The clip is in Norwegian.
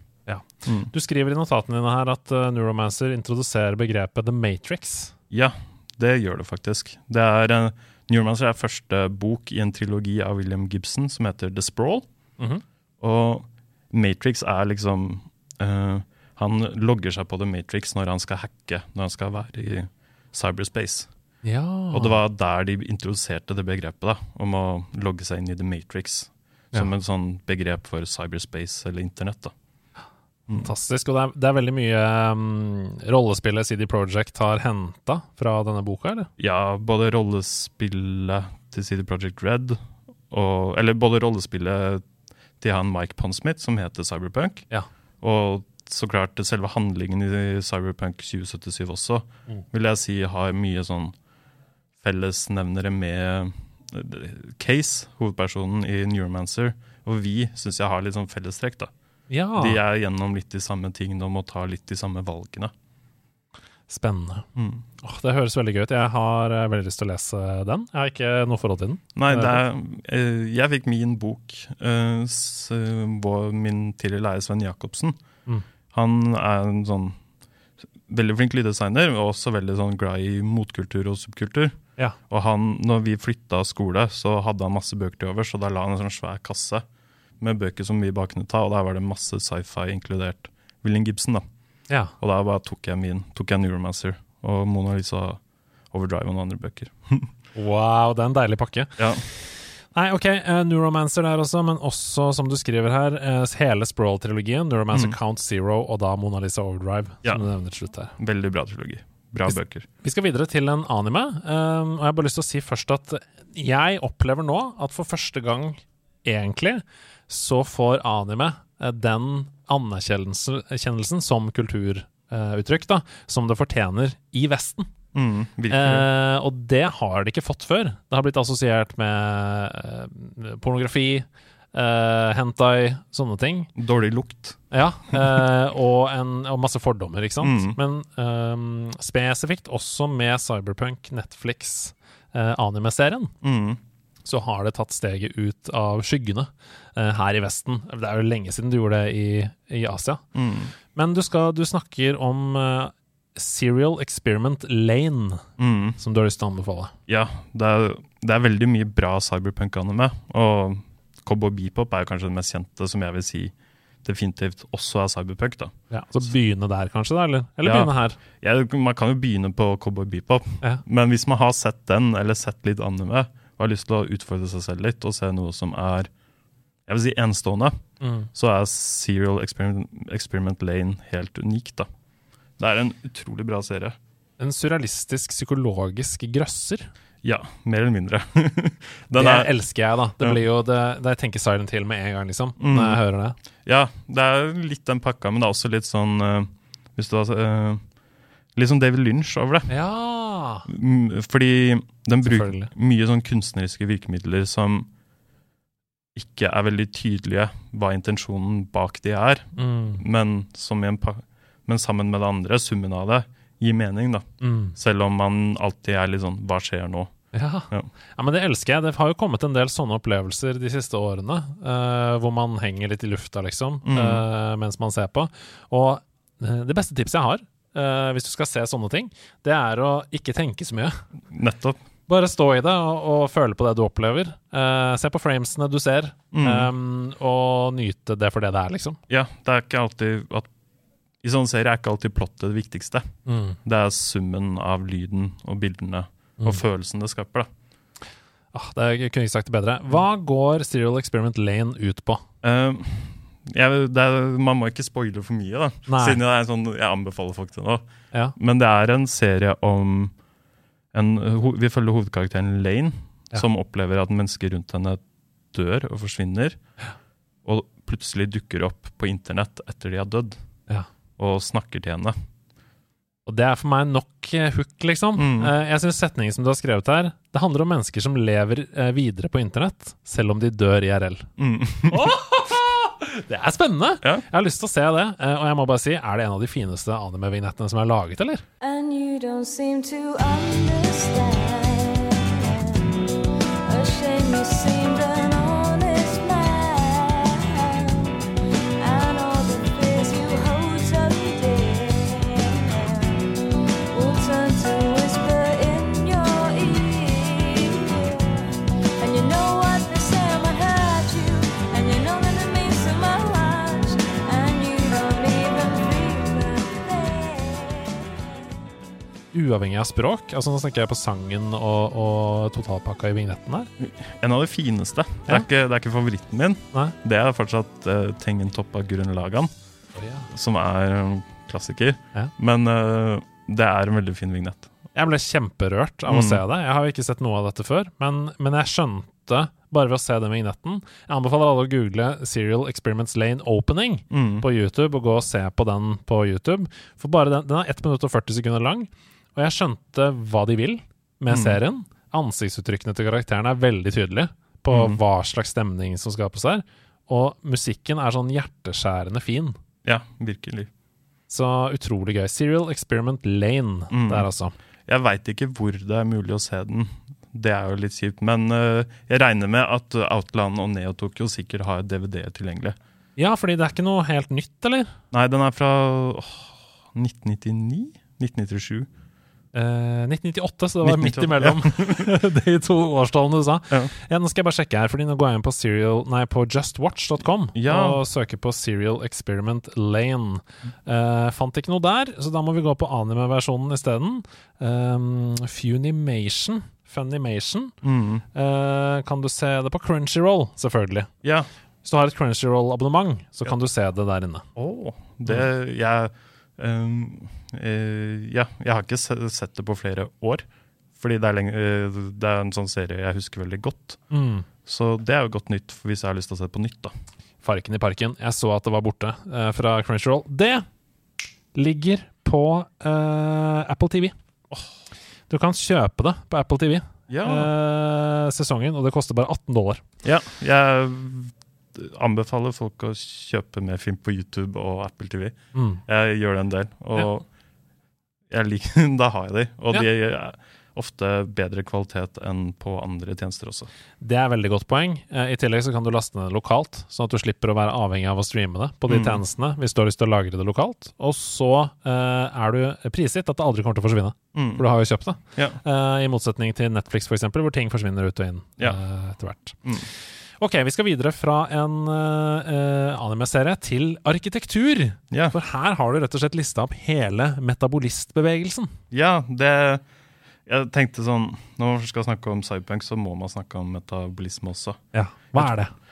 Ja. Mm. Du skriver i notatene dine her at uh, Neuromancer introduserer begrepet The Matrix. Ja, det gjør det faktisk. Det er uh, Neuromancer er første bok i en trilogi av William Gibson som heter The Sprawl. Mhm. Og Matrix er liksom uh, Han logger seg på The Matrix når han skal hacke, når han skal være i cyberspace. Ja. Og det var der de introduserte det begrepet, da, om å logge seg inn i The Matrix. Som Ja. en sånn begrep for cyberspace eller internett. da. Fantastisk. Og det er, det er veldig mye um, rollespillet CD Project har henta fra denne boka, eller? Ja, både rollespillet til CD Projekt Red, og, eller både rollespillet til han Mike Ponsmith, som heter Cyberpunk, Ja. og så klart selve handlingen i Cyberpunk 2077 også, Mm. vil jeg si har mye sånn fellesnevnere med eh, Case, hovedpersonen i Neuromancer, og vi syns jeg har litt sånn fellestrekk. da. Ja. De er gjennom litt de samme tingene og må ta litt de samme valgene. Spennende. Mm. Oh, det høres veldig gøy ut. Jeg har eh, veldig lyst til å lese den. Jeg har ikke noe forhold til den. Nei, det er, uh, jeg fikk min bok. uh, s- min tidligere lærer Sven Jacobsen. Mm. Han er en sånn veldig flink lyddesigner, og også veldig sånn glad i motkultur og subkultur. Ja. Og han, når vi flytta skole, så hadde han masse bøker til overs, og da la han en sånn svær kasse med bøker som vi bare kunne ta, og der var det masse sci-fi, inkludert William Gibson. da. Ja. Og da bare tok jeg min, tok jeg Neuromancer og Mona Lisa Overdrive og noen andre bøker. Wow, det er en deilig pakke. Ja. Nei, ok, uh, Neuromancer der også, men også, som du skriver her, uh, hele Sprawl-trilogien. Neuromancer Mm. Count Zero og da Mona Lisa Overdrive, Ja. som du nevner til slutt her. Veldig bra trilogi. Bra vi, bøker. Vi skal videre til en anime, Um, og jeg har bare lyst til å si først at jeg opplever nå at for første gang, egentlig, så får anime eh, den anerkjennelsen som kulturuttrykk, da, som det fortjener i Vesten. Mm. Eh, og det har det ikke fått før. Det har blitt assosiert med eh, pornografi, eh, hentai, sånne ting. Dårlig lukt. Ja, eh, og, en, og masse fordommer, ikke sant? Mm. Men eh, spesifikt også med Cyberpunk, Netflix, anime-serien, Mm. Så har det tatt steget ut av skyggene eh, her i Vesten. Det er jo lenge siden du gjorde det i, i Asia. Mm. Men du, skal, du snakker om eh, Serial Experiment Lane, Mm. som du har lyst til å anbefale. Ja, det er, det er veldig mye bra cyberpunk-anime. Og Cowboy Bebop er kanskje den mest kjente, som jeg vil si definitivt også er cyberpunk. da. Ja, så begynne der, kanskje? da, Eller, eller Ja. begynne her? Ja, man kan jo begynne på Cowboy Bebop, Ja. men hvis man har sett den, eller sett litt anime, og har lyst til å utfordre seg selv litt, og se noe som er jeg vil si enestående, Mm. så er Serial Experiment, Experiment Lane helt unikt. da. Det er en utrolig bra serie. En surrealistisk, psykologisk grøsser. Ja, mer eller mindre. det er, elsker jeg, da. Det blir jo det, det Jeg tenker Silent Hill med en gang, liksom. Mm. Når jeg hører det. ja, det er litt den pakka, men det er også litt sånn uh, Hvis du har uh, Litt sånn David Lynch over det. Ja! Ja! Mm, Fordi den bruker mye sånn kunstneriske virkemidler som ikke er veldig tydelige hva intensjonen bak de er, Mm. men, som i en pa men sammen med det andre, summen av det, gir mening. da. Mm. Selv om man alltid er litt sånn Hva skjer nå? Ja. Ja. ja, men det elsker jeg. Det har jo kommet en del sånne opplevelser de siste årene, uh, hvor man henger litt i lufta, liksom, Mm. uh, mens man ser på. Og eh, det beste tipset jeg har, eh, hvis du skal se sånne ting, det er å ikke tenke så mye. Nettopp. Bare stå i det og, og føle på det du opplever. Uh, se på framesene du ser, Mm. um, og nyte det for det det er, liksom. Ja, det er ikke alltid at I sånne serier er ikke alltid plottet det viktigste. Mm. Det er summen av lyden og bildene og Mm. følelsen det skaper. da. Ah, det jeg ikke sagt det bedre. Hva går Serial Experiment Lane ut på? Eh, jeg, det er, man må ikke spoile for mye, da. Nei. siden det er sånn jeg anbefaler folk til nå. Ja. Men det er en serie om en, Vi følger hovedkarakteren Lane, Ja. som opplever at mennesker rundt henne dør og forsvinner. Og plutselig dukker opp på internett etter de har dødd, Ja. og snakker til henne. Og det er for meg nok eh, hook, liksom. Mm. Eh, jeg syns setningen som du har skrevet her, det handler om mennesker som lever eh, videre på internett, selv om de dør IRL. Mm. Det er spennende! Ja. Jeg har lyst til å se det. eh, og jeg må bare si, er det en av de fineste anime-vignettene som er laget, eller? And you don't seem to understand. A shame you seemed an Uavhengig av språk. Altså Nå snakker jeg på sangen og, og totalpakka i vignetten her. En av de fineste. Det er, ikke, det er ikke favoritten min. Nei? Det er fortsatt uh, Tengen Toppa oh, ja. som er um, klassiker. Ja. Men uh, det er en veldig fin vignett. Jeg ble kjemperørt av å Mm. se det. Jeg har jo ikke sett noe av dette før, men, men jeg skjønte bare ved å se den vignetten Jeg anbefaler alle å google Serial Experiments Lane Opening Mm. på YouTube og gå og se på den på YouTube. For bare den, den er 1 minutt og 40 sekunder lang, og jeg skjønte hva de vil med Mm. serien. Ansiktsuttrykkene til karakterene er veldig tydelige på Mm. hva slags stemning som skapes her. Og musikken er sånn hjerteskjærende fin. Ja, virkelig. Så utrolig gøy. Serial Experiment Lane Mm. der, altså. Jeg veit ikke hvor det er mulig å se den. Det er jo litt kjipt. Men uh, jeg regner med at Outland og Neo Tokyo sikkert har DVD tilgjengelig. Ja, fordi det er ikke noe helt nytt, eller? Nei, den er fra åh, 1999? 1997? Eh, 1998, så det var midt imellom ja. de to årstallene du sa. Ja. Ja, Nå skal jeg bare sjekke her, fordi nå går jeg inn på, serial, nei, på justwatch.com og søker på Serial Experiment Lane. Uh, fant ikke noe der, så da må vi gå på anime-versjonen isteden. Um, Funimation. Funimation. Mm. Uh, kan du se det på Crunchyroll, selvfølgelig. Ja. Hvis du har et Crunchyroll-abonnement, så kan du se det der inne. Oh, det Jeg eh, Ja, jeg har ikke sett det på flere år. Fordi det er, lenge, eh, det er en sånn serie jeg husker veldig godt. Mm. Så det er jo godt nytt hvis jeg har lyst til å se det på nytt. da. Farken i parken. Jeg så at det var borte eh, fra Crunchyroll. Det ligger på eh, Apple TV. Du kan kjøpe det på Apple TV, Ja, eh, sesongen, og det koster bare 18 dollar. ja jeg anbefaler folk å kjøpe mer film på YouTube og Apple TV. Mm. Jeg gjør det en del, og jeg liker, da har jeg de. Og Ja. de er ofte bedre kvalitet enn på andre tjenester også. Det er veldig godt poeng. Eh, I tillegg så kan du laste ned lokalt, sånn at du slipper å være avhengig av å streame det på de Mm. tjenestene hvis du har lyst til å lagre det lokalt. Og så uh, er du prisgitt at det aldri kommer til å forsvinne, Mm. for du har jo kjøpt det. Ja. Uh, I motsetning til Netflix, eksempel, hvor ting forsvinner ut og inn Ja. uh, etter hvert. Mm. Ok, vi skal videre fra en uh, anime-serie til arkitektur. Ja. For her har du rett og slett lista opp hele metabolistbevegelsen. Ja, det Jeg tenkte sånn Når man skal snakke om cyberpunk, så må man snakke om metabolisme også. Ja, Hva er det?